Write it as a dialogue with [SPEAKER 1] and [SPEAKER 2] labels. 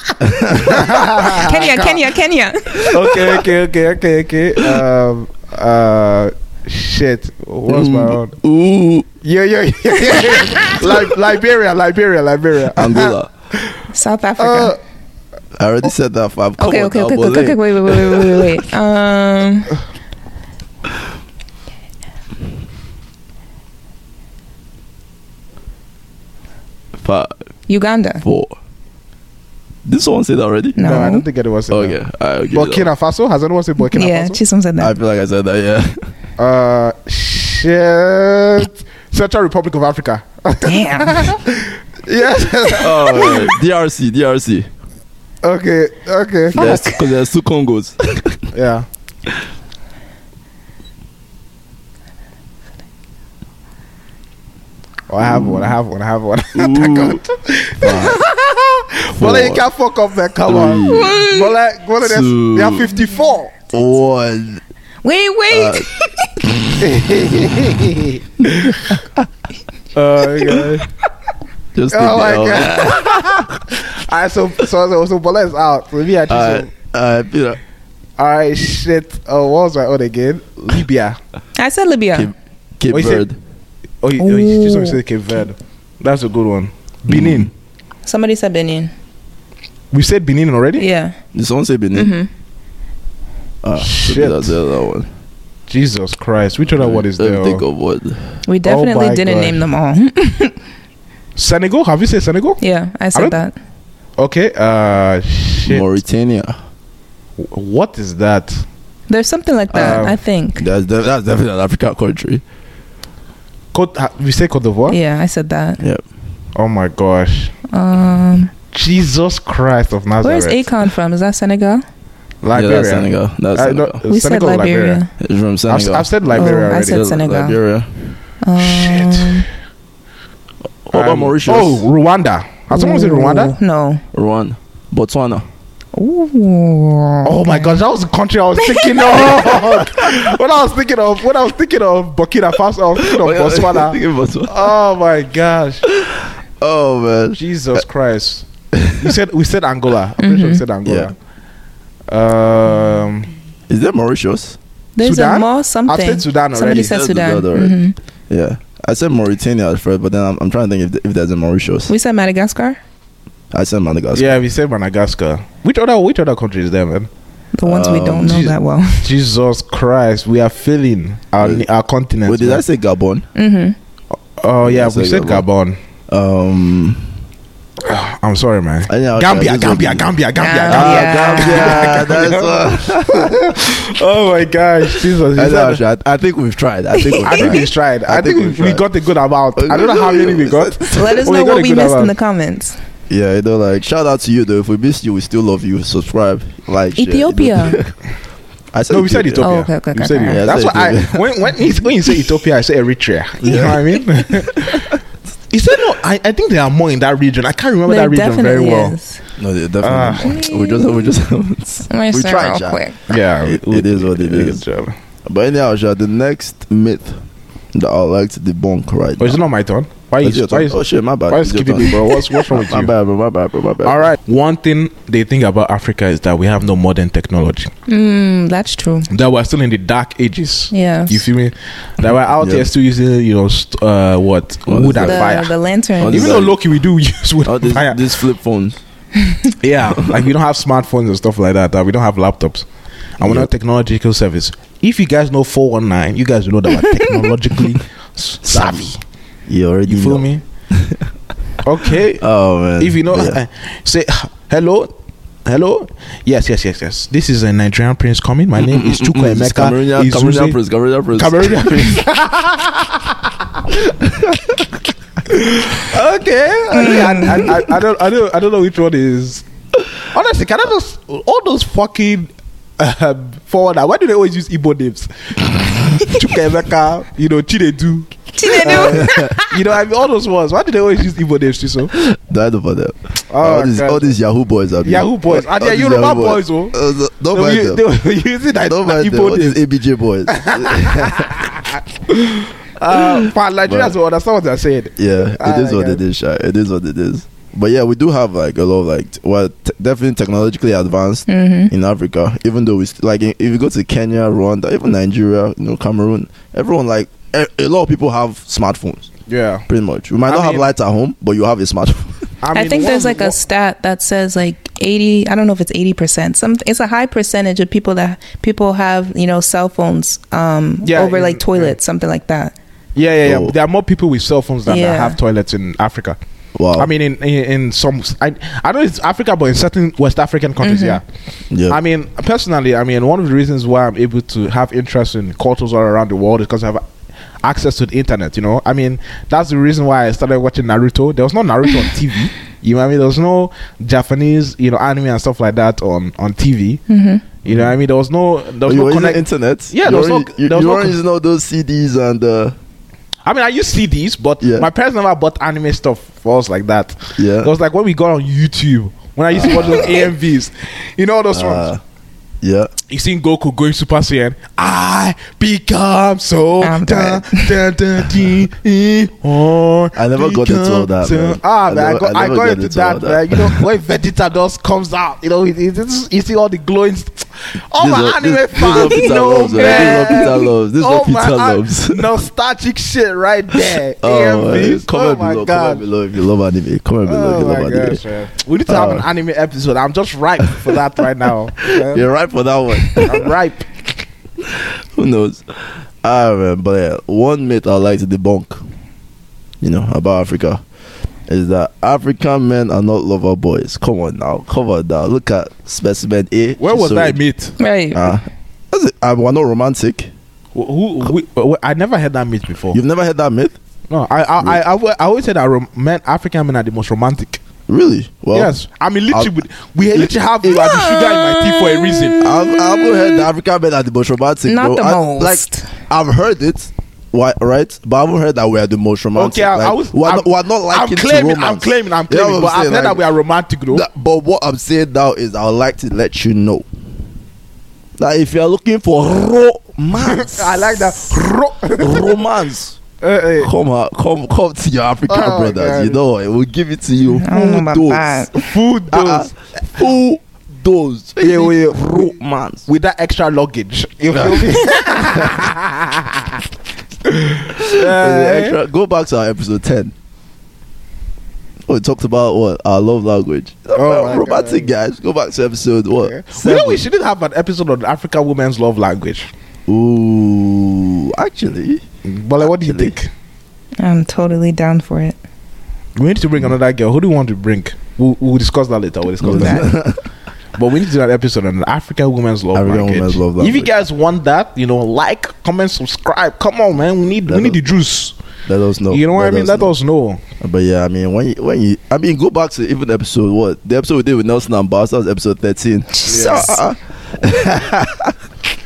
[SPEAKER 1] Ah,
[SPEAKER 2] Kenya, Kenya, Kenya.
[SPEAKER 1] okay, okay, okay, okay, okay. Um, uh, shit. What's my own?
[SPEAKER 3] Ooh,
[SPEAKER 1] Yeah, yeah, yeah. yeah. Li- Liberia, Liberia, Liberia.
[SPEAKER 3] Angola.
[SPEAKER 2] South
[SPEAKER 1] Uh,
[SPEAKER 2] Africa.
[SPEAKER 3] I already said that, fam. Come
[SPEAKER 2] okay,
[SPEAKER 3] on
[SPEAKER 2] okay,
[SPEAKER 3] now,
[SPEAKER 2] okay, okay,
[SPEAKER 3] Bole.
[SPEAKER 2] okay, wait, wait, wait, wait, wait, wait. Um,
[SPEAKER 3] Five,
[SPEAKER 2] Uganda.
[SPEAKER 3] four. This one said already.
[SPEAKER 2] No.
[SPEAKER 1] no, I don't think anyone said
[SPEAKER 3] Okay,
[SPEAKER 1] that.
[SPEAKER 3] I'll give you that
[SPEAKER 1] Burkina Faso? Has anyone said Burkina
[SPEAKER 2] yeah,
[SPEAKER 1] Faso?
[SPEAKER 2] Chisholm said
[SPEAKER 3] one. I
[SPEAKER 2] that.
[SPEAKER 3] feel like I said that. Yeah.
[SPEAKER 1] Uh, shit. Central Republic of Africa.
[SPEAKER 2] Damn.
[SPEAKER 1] yes.
[SPEAKER 3] Oh, right. DRC, DRC.
[SPEAKER 1] okay, okay.
[SPEAKER 3] There's because there's two Congos.
[SPEAKER 1] Yeah. Oh, I have one. I have one. I have one. Thank
[SPEAKER 3] Ooh.
[SPEAKER 1] God. Bola, you
[SPEAKER 3] four,
[SPEAKER 1] can't fuck up, man. Come on. Bola, Bola, there's-
[SPEAKER 3] two,
[SPEAKER 1] there are 54.
[SPEAKER 3] One.
[SPEAKER 2] wait,
[SPEAKER 1] Uh,
[SPEAKER 2] wait.
[SPEAKER 1] Oh, God.
[SPEAKER 3] Just
[SPEAKER 1] Oh, my
[SPEAKER 3] take it out.
[SPEAKER 1] God. All right, so, so, so, so Bola is out. So, me, I just.
[SPEAKER 3] Uh, uh, you know,
[SPEAKER 1] all right, shit. Oh, what was my own again? Libya.
[SPEAKER 2] I said Libya.
[SPEAKER 3] Cape
[SPEAKER 1] What you say?
[SPEAKER 3] Verde.
[SPEAKER 1] Oh, you, oh, you just said Cape Verde. That's a good one.
[SPEAKER 2] Hmm.
[SPEAKER 1] Benin.
[SPEAKER 2] Somebody said Benin.
[SPEAKER 1] We said Benin already?
[SPEAKER 2] Yeah. Mm-hmm.
[SPEAKER 3] This one say
[SPEAKER 1] Mm.
[SPEAKER 3] Benin. Ah, so
[SPEAKER 1] Shit.
[SPEAKER 3] that's the other one.
[SPEAKER 1] Jesus Christ. Which other one is
[SPEAKER 3] Let me
[SPEAKER 1] there?
[SPEAKER 3] think of what.
[SPEAKER 2] We definitely
[SPEAKER 1] Oh my
[SPEAKER 2] didn't
[SPEAKER 1] God.
[SPEAKER 2] name them all.
[SPEAKER 1] Senegal? Have you said Senegal?
[SPEAKER 2] yeah, I
[SPEAKER 1] I
[SPEAKER 2] said
[SPEAKER 1] don't-
[SPEAKER 2] that.
[SPEAKER 1] Okay. Uh, shit.
[SPEAKER 3] Mauritania.
[SPEAKER 1] what is that?
[SPEAKER 2] There's something like that,
[SPEAKER 1] Um,
[SPEAKER 2] I think.
[SPEAKER 3] That's de- that's definitely an African country.
[SPEAKER 1] Cote, ha- we say Cote d'Ivoire?
[SPEAKER 2] Yeah, I said that.
[SPEAKER 3] Yep.
[SPEAKER 1] Oh my gosh.
[SPEAKER 2] Um,
[SPEAKER 1] Jesus Christ of Nazareth.
[SPEAKER 2] where's Akon from? Is that Senegal?
[SPEAKER 1] Liberia.
[SPEAKER 3] Yeah, that's Senegal. That's
[SPEAKER 1] I
[SPEAKER 3] Senegal.
[SPEAKER 1] don't-
[SPEAKER 2] We
[SPEAKER 1] Senegal,
[SPEAKER 2] said Liberia.
[SPEAKER 1] Liberia.
[SPEAKER 3] It's from
[SPEAKER 1] I've,
[SPEAKER 3] Senegal.
[SPEAKER 1] I've said Liberia
[SPEAKER 2] Oh, I
[SPEAKER 1] already.
[SPEAKER 2] said
[SPEAKER 3] Li-
[SPEAKER 2] Senegal.
[SPEAKER 3] Liberia.
[SPEAKER 2] Um,
[SPEAKER 1] Shit.
[SPEAKER 3] What about
[SPEAKER 1] Um,
[SPEAKER 3] Mauritius?
[SPEAKER 1] Oh, Rwanda. Has someone said Rwanda?
[SPEAKER 2] Ooh, No.
[SPEAKER 3] Rwanda. Botswana.
[SPEAKER 2] Ooh.
[SPEAKER 1] Oh my gosh, that was the country I was thinking of. when I was thinking of, when I was thinking of Burkina Faso, I was thinking of Botswana.
[SPEAKER 3] Botswana.
[SPEAKER 1] Oh my gosh,
[SPEAKER 3] Oh man.
[SPEAKER 1] Jesus Christ! We said we said Angola. I'm pretty sure we said Angola. Um,
[SPEAKER 3] Is there Mauritius?
[SPEAKER 2] There's
[SPEAKER 1] Sudan?
[SPEAKER 2] a more something.
[SPEAKER 1] I've said Sudan already.
[SPEAKER 2] Somebody
[SPEAKER 1] Mm-hmm.
[SPEAKER 2] said
[SPEAKER 3] That's the
[SPEAKER 2] Sudan.
[SPEAKER 3] other, right?
[SPEAKER 2] Mhm.
[SPEAKER 3] Yeah. I said Mauritania at first, but then I'm, I'm trying to think if, th- if there's a Mauritius.
[SPEAKER 2] We said Madagascar,
[SPEAKER 3] I said Madagascar.
[SPEAKER 1] yeah, we said Madagascar. Which other which other country is there, man?
[SPEAKER 2] the ones we don't know
[SPEAKER 1] Oh, Jesus.
[SPEAKER 2] that well.
[SPEAKER 1] Jesus Christ, we are failing our
[SPEAKER 3] Wait.
[SPEAKER 1] our continent.
[SPEAKER 3] Wait, did
[SPEAKER 1] man.
[SPEAKER 3] I say Gabon?
[SPEAKER 2] Mm-hmm.
[SPEAKER 1] oh yeah,
[SPEAKER 3] Did I
[SPEAKER 1] we
[SPEAKER 3] say
[SPEAKER 1] said Gabon.
[SPEAKER 3] Um,
[SPEAKER 1] I'm sorry, man.
[SPEAKER 3] I think I'll-
[SPEAKER 1] Gambia,
[SPEAKER 3] this will
[SPEAKER 1] Gambia,
[SPEAKER 3] be-
[SPEAKER 1] Gambia, Gambia,
[SPEAKER 2] Ah,
[SPEAKER 3] Ah,
[SPEAKER 1] Gambia.
[SPEAKER 2] Yeah.
[SPEAKER 3] Gambia. That's what.
[SPEAKER 1] Oh my gosh, Jesus!
[SPEAKER 3] I,
[SPEAKER 1] Is that-
[SPEAKER 3] know, I, I think we've tried. I think we've
[SPEAKER 1] I
[SPEAKER 3] tried.
[SPEAKER 1] think we tried. I,
[SPEAKER 3] I
[SPEAKER 1] think,
[SPEAKER 3] think
[SPEAKER 1] we,
[SPEAKER 3] we
[SPEAKER 1] we got a good amount. I don't know how many we got.
[SPEAKER 2] Let us
[SPEAKER 1] We
[SPEAKER 2] know
[SPEAKER 1] got a
[SPEAKER 2] what we
[SPEAKER 1] good
[SPEAKER 2] missed in
[SPEAKER 1] amount.
[SPEAKER 2] the comments.
[SPEAKER 3] yeah, you know, like shout out to you though. If we missed you, we still love you. Subscribe, like share, you know.
[SPEAKER 2] Ethiopia.
[SPEAKER 3] I said
[SPEAKER 1] No, we said
[SPEAKER 3] Ethiopia.
[SPEAKER 2] Oh,
[SPEAKER 1] Ethiopia.
[SPEAKER 2] okay, okay,
[SPEAKER 1] we
[SPEAKER 2] okay,
[SPEAKER 1] said
[SPEAKER 2] okay.
[SPEAKER 1] Ethiopia.
[SPEAKER 3] Yeah,
[SPEAKER 1] That's
[SPEAKER 3] I
[SPEAKER 1] why
[SPEAKER 3] said
[SPEAKER 1] I when when you, when you say Ethiopia, I say Eritrea. You know what I mean? you said no. I, I think there are more in that region. I can't remember
[SPEAKER 2] there
[SPEAKER 1] that region very
[SPEAKER 2] definitely
[SPEAKER 1] well.
[SPEAKER 2] is.
[SPEAKER 3] No, they definitely. we just, we just.
[SPEAKER 2] I'm gonna
[SPEAKER 3] We
[SPEAKER 2] search
[SPEAKER 3] tried,
[SPEAKER 2] real
[SPEAKER 3] Jack.
[SPEAKER 2] quick.
[SPEAKER 1] Yeah,
[SPEAKER 3] It- it is what it
[SPEAKER 1] good
[SPEAKER 3] is.
[SPEAKER 1] job.
[SPEAKER 3] but anyhow, Sha, the next myth that I would like to debunk right
[SPEAKER 1] Oh, is it
[SPEAKER 3] now.
[SPEAKER 1] not my turn? Why
[SPEAKER 3] It's
[SPEAKER 1] you?
[SPEAKER 3] your
[SPEAKER 1] Why
[SPEAKER 3] turn.
[SPEAKER 1] is,
[SPEAKER 3] oh shit, my bad.
[SPEAKER 1] why
[SPEAKER 3] It's
[SPEAKER 1] is
[SPEAKER 3] your
[SPEAKER 1] keeping
[SPEAKER 3] turn.
[SPEAKER 1] me, bro? What's what's wrong with
[SPEAKER 3] my
[SPEAKER 1] you?
[SPEAKER 3] bad, bro, my bad, bro, my bad.
[SPEAKER 1] All right. One thing they think about Africa is that we have no modern technology.
[SPEAKER 2] Mm, that's true.
[SPEAKER 1] That we're still in the dark ages.
[SPEAKER 2] Yeah.
[SPEAKER 1] You feel me? That we're out
[SPEAKER 3] Yeah.
[SPEAKER 1] there still using, you know, st- uh, what
[SPEAKER 3] What
[SPEAKER 1] wood
[SPEAKER 3] is
[SPEAKER 1] and
[SPEAKER 3] that?
[SPEAKER 1] fire.
[SPEAKER 2] the, the lantern.
[SPEAKER 3] Oh, this
[SPEAKER 1] Even
[SPEAKER 3] is
[SPEAKER 1] though
[SPEAKER 3] like-
[SPEAKER 1] Loki, we do use wood
[SPEAKER 3] Oh,
[SPEAKER 1] and
[SPEAKER 3] this,
[SPEAKER 1] fire.
[SPEAKER 3] this flip phone.
[SPEAKER 1] Yeah, like we don't have smartphones and stuff like that. That we don't have laptops, and we're not technological service. If you guys know four one nine, you guys will know that we're technologically s- savvy.
[SPEAKER 3] You already
[SPEAKER 1] You
[SPEAKER 3] know.
[SPEAKER 1] feel me? Okay.
[SPEAKER 3] Oh man.
[SPEAKER 1] if you know,
[SPEAKER 3] Yeah.
[SPEAKER 1] uh, say hello. Hello, yes, yes, yes, yes. This is a Nigerian prince coming. My name is Chukwu
[SPEAKER 3] It's
[SPEAKER 1] Emeka.
[SPEAKER 3] Cameroonian,
[SPEAKER 1] Izuzi-
[SPEAKER 3] Cameroonian prince, Cameroonian prince.
[SPEAKER 1] Cameroonian prince. okay, okay. I, I, I, I don't, I don't, I don't know which one is. Honestly, can I just all those fucking um, forward? Why do they always use Igbo names? Chukemeka, you know, Chinedu.
[SPEAKER 2] Chinedu.
[SPEAKER 1] you know, I mean, all those ones. Why do they always use Igbo names too? So
[SPEAKER 3] That about that.
[SPEAKER 1] Oh,
[SPEAKER 3] all, these,
[SPEAKER 1] God.
[SPEAKER 3] all these Yahoo boys are
[SPEAKER 1] Yahoo boys. And they're Yoruba boys, oh.
[SPEAKER 3] Uh, Don't
[SPEAKER 1] they, were,
[SPEAKER 3] mind
[SPEAKER 1] they
[SPEAKER 3] them.
[SPEAKER 1] were using that
[SPEAKER 3] Don't mind them.
[SPEAKER 1] Igbo
[SPEAKER 3] All
[SPEAKER 1] names.
[SPEAKER 3] these ABJ boys.
[SPEAKER 1] Uh, but Nigerians
[SPEAKER 3] But-
[SPEAKER 1] will understand what they're saying.
[SPEAKER 3] Yeah,
[SPEAKER 1] Ah,
[SPEAKER 3] it is what
[SPEAKER 1] okay.
[SPEAKER 3] it is. Sha. It is what it is. But yeah, we do have like a lot of like t- well, t- definitely technologically advanced in Africa. Even though we st- like i- if you go to Kenya, Rwanda, even Nigeria, you know, Cameroon, everyone like a, a lot of people have smartphones.
[SPEAKER 1] Yeah,
[SPEAKER 3] Pretty much, we might
[SPEAKER 1] I
[SPEAKER 3] not have
[SPEAKER 1] mean-
[SPEAKER 3] lights at home, but you have a smartphone.
[SPEAKER 2] I
[SPEAKER 1] mean,
[SPEAKER 2] think there's
[SPEAKER 1] one-
[SPEAKER 2] like a stat that says like 80, I don't know if it's 80%. Some it's a high percentage of people that people have, you know, cell phones um
[SPEAKER 1] Yeah,
[SPEAKER 2] over
[SPEAKER 1] in-
[SPEAKER 2] like toilets, something like that.
[SPEAKER 1] Yeah, yeah, yeah.
[SPEAKER 3] Oh.
[SPEAKER 1] There are more people with cell phones than that
[SPEAKER 2] Yeah.
[SPEAKER 1] have toilets in Africa.
[SPEAKER 3] Wow.
[SPEAKER 1] I mean, in, in, in some, I, I know it's Africa, but in certain West African countries, yeah.
[SPEAKER 3] Yeah.
[SPEAKER 1] I mean, personally, I mean, one of the reasons why I'm able to have interest in cultures all around the world is because I have access to the internet, you know? I mean, that's the reason why I started watching Naruto. There was no Naruto on TV. You know what I mean? There was no Japanese, you know, anime and stuff like that on, on TV. You know what I mean? There was no, there was
[SPEAKER 3] you
[SPEAKER 1] no
[SPEAKER 3] were using
[SPEAKER 1] connect-
[SPEAKER 3] internet.
[SPEAKER 1] Yeah,
[SPEAKER 3] you
[SPEAKER 1] there was
[SPEAKER 3] were,
[SPEAKER 1] no-
[SPEAKER 3] you,
[SPEAKER 1] there was
[SPEAKER 3] you
[SPEAKER 1] no
[SPEAKER 3] weren't
[SPEAKER 1] con-
[SPEAKER 3] using all those CDs and uh,
[SPEAKER 1] I mean, I used CDs, but
[SPEAKER 3] Yeah.
[SPEAKER 1] my parents never bought anime stuff for us like that.
[SPEAKER 3] Yeah.
[SPEAKER 1] It was like when we got on YouTube, when I used to watch those AMVs, you know, all those
[SPEAKER 3] uh,
[SPEAKER 1] ones.
[SPEAKER 3] yeah.
[SPEAKER 1] You seen Goku going Super Saiyan. I become so.
[SPEAKER 2] I'm
[SPEAKER 1] dun,
[SPEAKER 2] dead.
[SPEAKER 1] dun, dun, dee, eh, oh,
[SPEAKER 3] I never got into all
[SPEAKER 1] become
[SPEAKER 3] that,
[SPEAKER 1] so-
[SPEAKER 3] man.
[SPEAKER 1] Ah,
[SPEAKER 3] I
[SPEAKER 1] man, I,
[SPEAKER 3] never-
[SPEAKER 1] got,
[SPEAKER 3] I
[SPEAKER 1] I,
[SPEAKER 3] never
[SPEAKER 1] got
[SPEAKER 3] got
[SPEAKER 1] into
[SPEAKER 3] into all
[SPEAKER 1] that,
[SPEAKER 3] that.
[SPEAKER 1] man. You know, when Vegetados comes out, you know, it, it, it's- you see all the glowing. st- all
[SPEAKER 3] These
[SPEAKER 1] my
[SPEAKER 3] are-
[SPEAKER 1] anime
[SPEAKER 3] these- these are
[SPEAKER 1] fans
[SPEAKER 3] Peter
[SPEAKER 1] know,
[SPEAKER 3] Loves, man. These are Peter
[SPEAKER 1] man.
[SPEAKER 3] Loves. These are
[SPEAKER 1] All
[SPEAKER 3] Peter
[SPEAKER 1] my an-
[SPEAKER 3] Loves.
[SPEAKER 1] Nostalgic shit right there.
[SPEAKER 3] Oh, man.
[SPEAKER 1] AMVs.
[SPEAKER 3] Come
[SPEAKER 1] Oh,
[SPEAKER 3] and
[SPEAKER 1] my
[SPEAKER 3] below. Come
[SPEAKER 1] God.
[SPEAKER 3] and below if you love anime. Come and below if
[SPEAKER 1] Oh
[SPEAKER 3] you
[SPEAKER 1] my
[SPEAKER 3] love anime.
[SPEAKER 1] gosh, man. We need to have
[SPEAKER 3] Uh,
[SPEAKER 1] an anime episode. I'm just ripe for that right now. man.
[SPEAKER 3] You're right for that one.
[SPEAKER 1] I'm ripe.
[SPEAKER 3] Who knows? Ah, man. But yeah, one myth I like to debunk, you know, about Africa is that African men are not lover boys. Come on now. Come on now. Look at specimen A.
[SPEAKER 1] Where
[SPEAKER 3] She's
[SPEAKER 1] was
[SPEAKER 3] so rich.
[SPEAKER 1] that meet?
[SPEAKER 2] Right.
[SPEAKER 3] Ah. That's it. Ah, we're not romantic.
[SPEAKER 1] Who, who, we- wh- I never heard that meet before.
[SPEAKER 3] You've never heard that myth?
[SPEAKER 1] no, I I, I, I, wa- I always said that rom- men, African men are the most romantic.
[SPEAKER 3] Really? Well,
[SPEAKER 1] yes, I mean literally,
[SPEAKER 3] I'll-
[SPEAKER 1] we- we literally have you as the sugar in my tea for a reason.
[SPEAKER 3] I've, I've heard the African men are the most romantic.
[SPEAKER 2] Mm. Not
[SPEAKER 3] bro.
[SPEAKER 2] the
[SPEAKER 3] I-
[SPEAKER 2] most.
[SPEAKER 3] Like, I've heard it. Why, right? But I've not heard that we are the most romantic.
[SPEAKER 1] Okay, I,
[SPEAKER 3] like,
[SPEAKER 1] I was.
[SPEAKER 3] we're,
[SPEAKER 1] I'm-
[SPEAKER 3] not, we're not liking
[SPEAKER 1] I'm
[SPEAKER 3] to
[SPEAKER 1] claiming, I'm
[SPEAKER 3] romance.
[SPEAKER 1] claiming, I'm
[SPEAKER 3] You know what
[SPEAKER 1] claiming, but I've
[SPEAKER 3] saying? Like,
[SPEAKER 1] heard that we are romantic, though.
[SPEAKER 3] that- but what I'm saying now is I would like to let you know that if you're looking for romance,
[SPEAKER 1] I like that.
[SPEAKER 3] romance.
[SPEAKER 1] Uh, uh,
[SPEAKER 3] Come out, come, come to your African
[SPEAKER 1] Oh,
[SPEAKER 3] brothers.
[SPEAKER 1] God.
[SPEAKER 3] You know, it will give it to you.
[SPEAKER 2] I don't know about
[SPEAKER 3] Full
[SPEAKER 2] that.
[SPEAKER 3] dose.
[SPEAKER 1] eh, food
[SPEAKER 3] Uh-uh.
[SPEAKER 1] those
[SPEAKER 3] Full dose.
[SPEAKER 1] Yeah, we-
[SPEAKER 3] romance.
[SPEAKER 1] with that extra luggage. You feel me? Uh,
[SPEAKER 3] Extra- go back to our episode 10. Oh, we talked about what? Our love language.
[SPEAKER 1] Oh my
[SPEAKER 3] romantic guys. Go back to episode what?
[SPEAKER 1] Okay. You know,
[SPEAKER 3] Seven.
[SPEAKER 1] we shouldn't have an episode on African women's love language.
[SPEAKER 3] Ooh, actually.
[SPEAKER 1] But like, what do you
[SPEAKER 3] Actually.
[SPEAKER 1] think?
[SPEAKER 2] I'm totally down for it.
[SPEAKER 1] We need to bring another girl. Who do you want to bring? We'll, we'll discuss that later. We'll discuss that. later. but we need to do an episode on African women's love
[SPEAKER 3] African
[SPEAKER 1] language.
[SPEAKER 3] women's love
[SPEAKER 1] If you
[SPEAKER 3] language.
[SPEAKER 1] guys want that, you know, like, comment, subscribe. Come on, man. We need
[SPEAKER 3] Let
[SPEAKER 1] we need
[SPEAKER 3] us-
[SPEAKER 1] the juice.
[SPEAKER 3] Let us know.
[SPEAKER 1] you know what I mean? Let
[SPEAKER 3] know.
[SPEAKER 1] us know.
[SPEAKER 3] But yeah, I mean, when you, when you, I mean, go back to even episode what? The episode we did with Nelson and Bass, that was episode 13. Uh-uh.